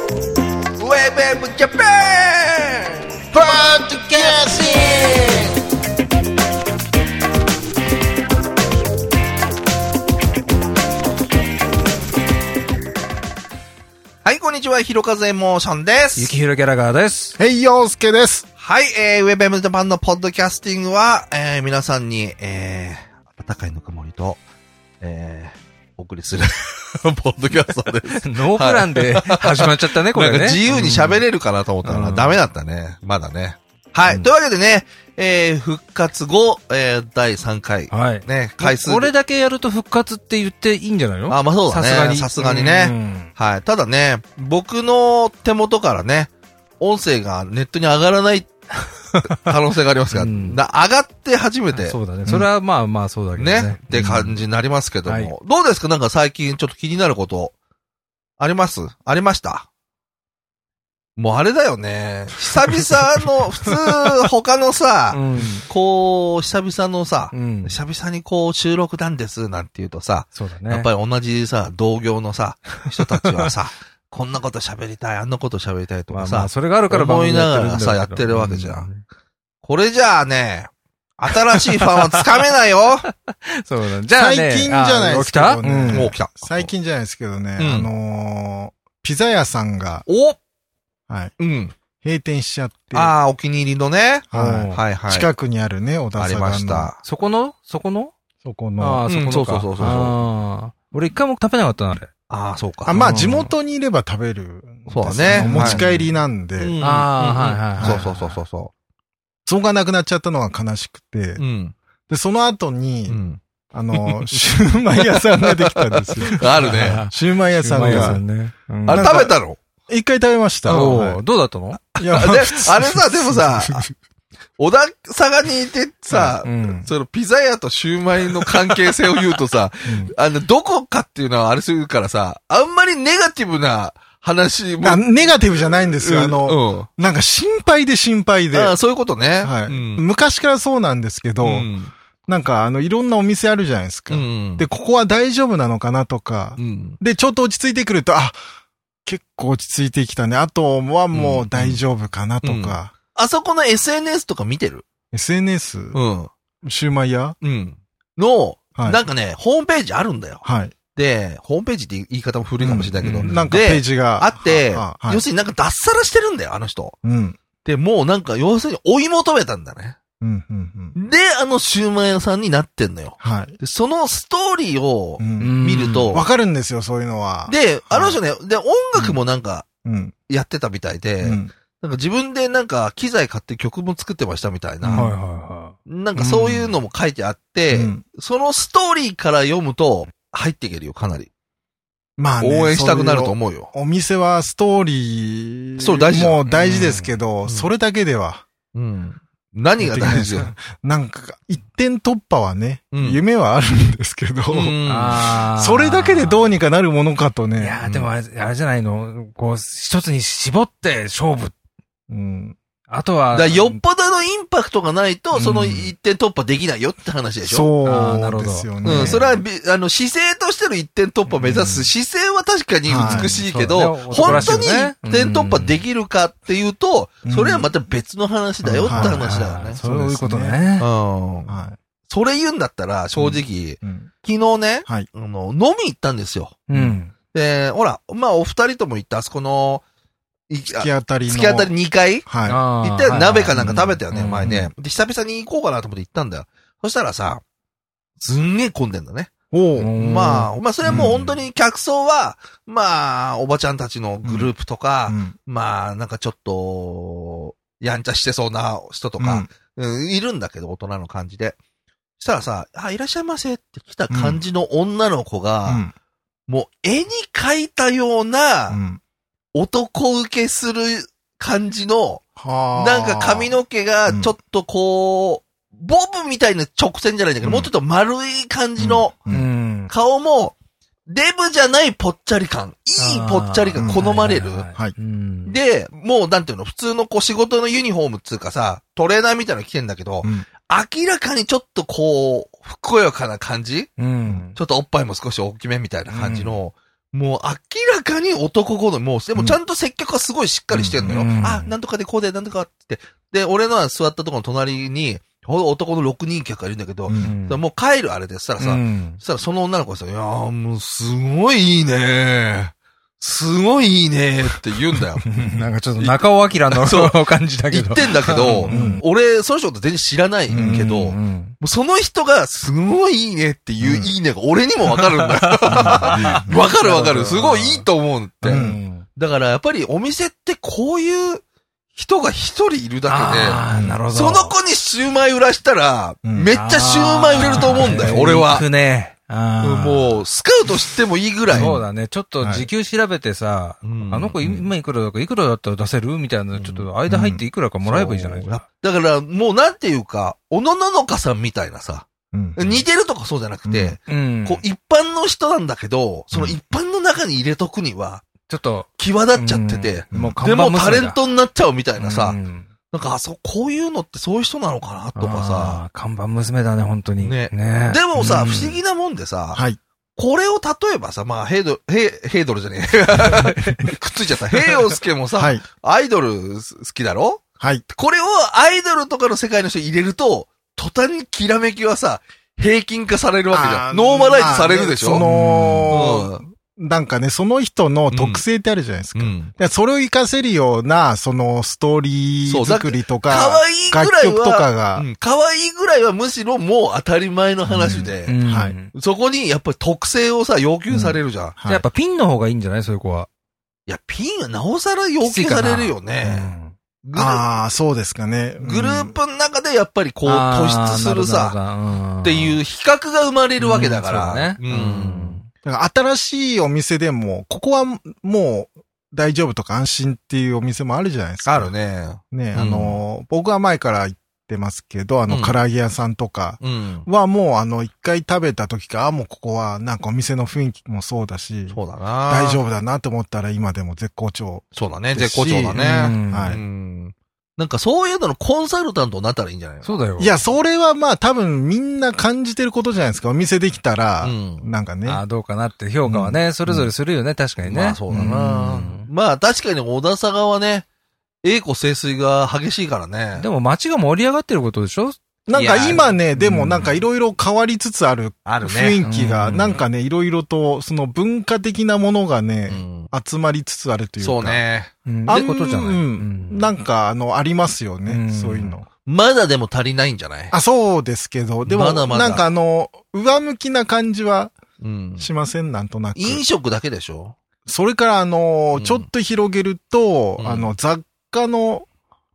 ブジャパンポッドキャスティングはい、こんにちは、ひろかぜモーションです。雪広ギャラガーです。ヘイヨースケです。はい、えー、ウェブエムジャパンのポッドキャスティングは、えー、皆さんに、えー、暖かいぬくもりと、えー、お送りする、 ポッドキャストです。ノープランで始まっちゃったね、これなんね。か自由に喋れるかなと思ったら、うんダメだったね。まだね。はい、うんというわけでね、えー、復活後、えー、第3回う、ん。はい。ね、回数。これだけやると復活って言っていいんじゃないのあ、まあそうださね。すがに。さすがにね。ね。はい、ただね、僕の手元からね、音声がネットに上がらない 可能性がありますが、うんな上がって初めて。そうだね。それはまあまあそうだけどね。ね。って感じになりますけども。はいどうですかなんか最近ちょっと気になること、ありますありましたもうあれだよね。久々の、普通、他の うさ、ん。こう、久々のさう、ん。久々にこう収録なんですなんて言うとさ、そうだね。やっぱり同じさ、同業のさ、人たちはさ、 こんなこと喋りたい、あんなこと喋りたいとまかあさ、まあ、それがあるから思いながら番組さんだけどやってるわけじゃん。これじゃあね、新しいファンはつかめないようんそうだね。じゃあね。最近じゃないあで起すきけたどね うんもう来た。最近じゃないですけどね、うんあのー、ピザ屋さんが、おはい、うん。閉店しちゃって、ああ、お気に入りのね。ははいはい。い、近くにあるね、小田ありさんの。ました。そこのそこのそこあの。あ、そこうんのか。そうそうそうそうああ。俺一回も食べなかったな、あれ。ああ、そうか。あ、まあ地元にいれば食べるんですよ。そうだねお持ち帰りなんで、うんああはいはいはいうんそうそうそうそうそそこがなくなっちゃったのは悲しくて、う。うん。で、その後に、うん。あのー、シューマイ屋さんができたんですよ。 あるね。シューマイ屋さんうまいやつだが、ね。うんあれ食べたの一回食べました。おはーどうだったのいいや、であれさでも さ小田坂にいてさう、ん。そのピザ屋とシューマイの関係性を言うとさ、 あの、どこかっていうのはあれするからさ、あんまりネガティブな話も。あネガティブじゃないんですよ。あの、の、なんか心配で心配うん。で。あはあ、そういうことね。い、うん。昔からそうなんですけど、うんなんかあの、いろんなお店あるじゃないですか。うん。で、ここは大丈夫なのかなとか、うん、で、ちょっと落ち着いてくると、あ、結構落ち着いてきたね。あとはもう大丈夫かなとか、うんうんあそこの SNS とか見てるう SNS、ん。シューマイ屋うん。の、はいなんかね、ホームページあるんだよ。はい。で、ホームページって言い方も古いかもしれないけど、うなんかでページが。あって、ははい要するになんか脱サラしてるんだよ、あの人。うん。で、もうなんか、要するに追い求めたんだね。うん、うん、うん。で、あのシューマイ屋さんになってんのよ。はい。で、そのストーリーをう。うんん見ると、わかるんですよ、そういうのは。、で、あの人ね、で、音楽もなんかうん。やってたみたいで、うん。なんか自分でなんか機材買って曲も作ってましたみたいな、うんはいはいはなんかそういうのも書いてあって、うんそのストーリーから読むと、入っていけるよ、かなり。まあね、応援したくなるとそういう思うよ。お店はストーリー。ストーリー大事だもう大事ですけど、んそれだけでは。うん。何が大事よ。なんか、一点突破はね、うん夢はあるんですけど、い。ああ。 それだけでどうにかなるものかといね。やーでもあれ、あれじゃないのこう、一つに絞って勝負。うん、あとは。だからよっぽどのインパクトがないと、うんその一点突破できないよって話でしょ。あーなそるうほどですようね。ん、それはび、あの、姿勢としての一点突破を目指す、うん姿勢は確かに美しいけど、はいそう本だね当に一点突破できるかっていうと、うんそれはまた別の話だよって話だよあーね。そういうことそうね。うん。はそれ言うんだったら、正直、い。うん昨日ね、はい。あの、飲み行ったんですよ。うん。で、ほら、まあ、お二人とも行った、あそこの、い突あき当たりの。突き当たり2階は行行ったら鍋かなんか食べたようね、ん前ね。で、久々に行こうかなと思って行ったんだよ。そしたらさ、すんげえ混んでんだね。い。おうまあ、まあそれはもう本当に客層は、まあ、おばちゃんたちのグループとうか、んまあ、なんかちょっと、やんちゃしてそうな人とか、うんいるんだけど、大人の感じで。したらさ、あ、いらっしゃいませって来た感じの女の子うが、ん。もう絵に描いたよううな、ん。男受けする感じの、はなんか髪の毛がちょっとこう、ボブみたいな直線じゃないんだけど、うんもうちょっと丸い感じのう。うんん。顔も、デブじゃないぽっちゃり感。いいぽっちゃり感あー好まれる。はいうん。で、もうなんていうの、普通のこう仕事のユニフォームっつうかさ、トレーナーみたいなの着てんだけど、うん明らかにちょっとこう、ふくよかな感じうん。ちょっとおっぱいも少し大きめみたいな感じの、もう明らかに男好み、もう、でもちゃんと接客はすごいしっかりしてんのよ。うんあ、なんとかでこうで、なんとかって。で、俺のは座ったところの隣に、ほど男の6人客がいるんだけど、うんもう帰るあれでしたらさ、うんそしたらその女の子がさ、いやーもうすごいいいねすごいいいねって言うんだよ。なんかちょっと中尾明の感 じだけ言ど。ってんだけど、うん俺、その人のこと全然知らないけど、うんもうその人がすごいいいねっていういいねが俺にもわかるんだよ。 わかるわかる。すごいいいと思うって。うんだからやっぱりお店ってこういう人が一人いるだあーなるけほで、ど。その子にシューマイ売らしたら、うんめっちゃシューマイ売れると思うんだよ、あー俺は行。くね。あーもう、スカウトしてもいいぐらい。そうだね。ちょっとはい時給調べてさ、うんあの子今いくらだか、いくらだったら出せるみたいな、ちょっと間入っていくらかもらえばいいじゃないそうだから、もうなんていうか、おのののかさんみたいなさ、うん似てるとかそうじゃなくて、うん。こう一般の人なんだけど、その一般の中に入れとくには、ちょっと、際立っちゃってて、うんもう看で板も娘タだレントになっちゃうみたいなさ、うんなんか、あそう、こういうのってそういう人なのかなとかさ、あー看板娘だね、本当に。ねねでもさ、うん不思議なもんでさ、はい。これを例えばさ、まあ、ヘイドル、ヘイ、ヘイドルじゃねえ。 くっついちゃった。ヘイオスケもさ、はい。アイドルす好きだろはい。これをアイドルとかの世界の人に入れると、途端にきらめきはさ、平均化されるわけじゃあん。ノーマライズされるでしょ、まあねその、うんなんかね、その人の特性ってあるじゃないですか。うん。でそれを活かせるような、その、ストーリー作りと可か、愛いぐら楽い曲とは、かがう、ん可愛いぐらいはむしろもう当たり前の話で、うんはいじそこにやっぱり特性をさ、要求されるじゃん。いゃあやっぱピンの方がいいんじゃないそういう子は。や、ピンはなおさら要求されるよね。グルああ、そうですかね。グループプの中でやっぱりこう突出するさ、さっていうう比較が生まれるわけだから。んそうだね。うんだから新しいお店でも、ここはもう大丈夫とか安心っていうお店もあるじゃないですか。あるね。ね、うんあの、僕は前から言ってますけど、あの、うん唐揚げ屋さんとかうん。はもうあの、一回食べた時から、あもうここはなんかお店の雰囲気もそうだし、そうだな。大丈夫だなと思ったら今でも絶好調。そうだね。絶好調だうね。んはういん。なんかそういうののコンサルタントになったらいいんじゃないのそうだよ。いや、それはまあ多分みんな感じてることじゃないですか。お店できたらう、ん。なんかね。あーどうかなって評価はね、それぞれするよね、確かにね。まあそうだなうん。まあ確かに小田坂はね、栄子清水が激しいからね。でも街が盛り上がってることでしょなんか今いやね、でもうんなんかいろいろ変わりつつあるあるね雰囲気が、うんなんかね、いろいろと、その文化的なものがうね、ん集まりつつあるというか。そう。ね。うんっあてことじゃない。うんうんなんか、あの、ありますようね、んそういうの。まだでも足りないんじゃないあ、そうですけど、でも、まだまだなんかあの、上向きな感じはうん。しません、なんとなく。飲食だけでしょそれから、あのう、んちょっと広げると、うんあの、雑貨の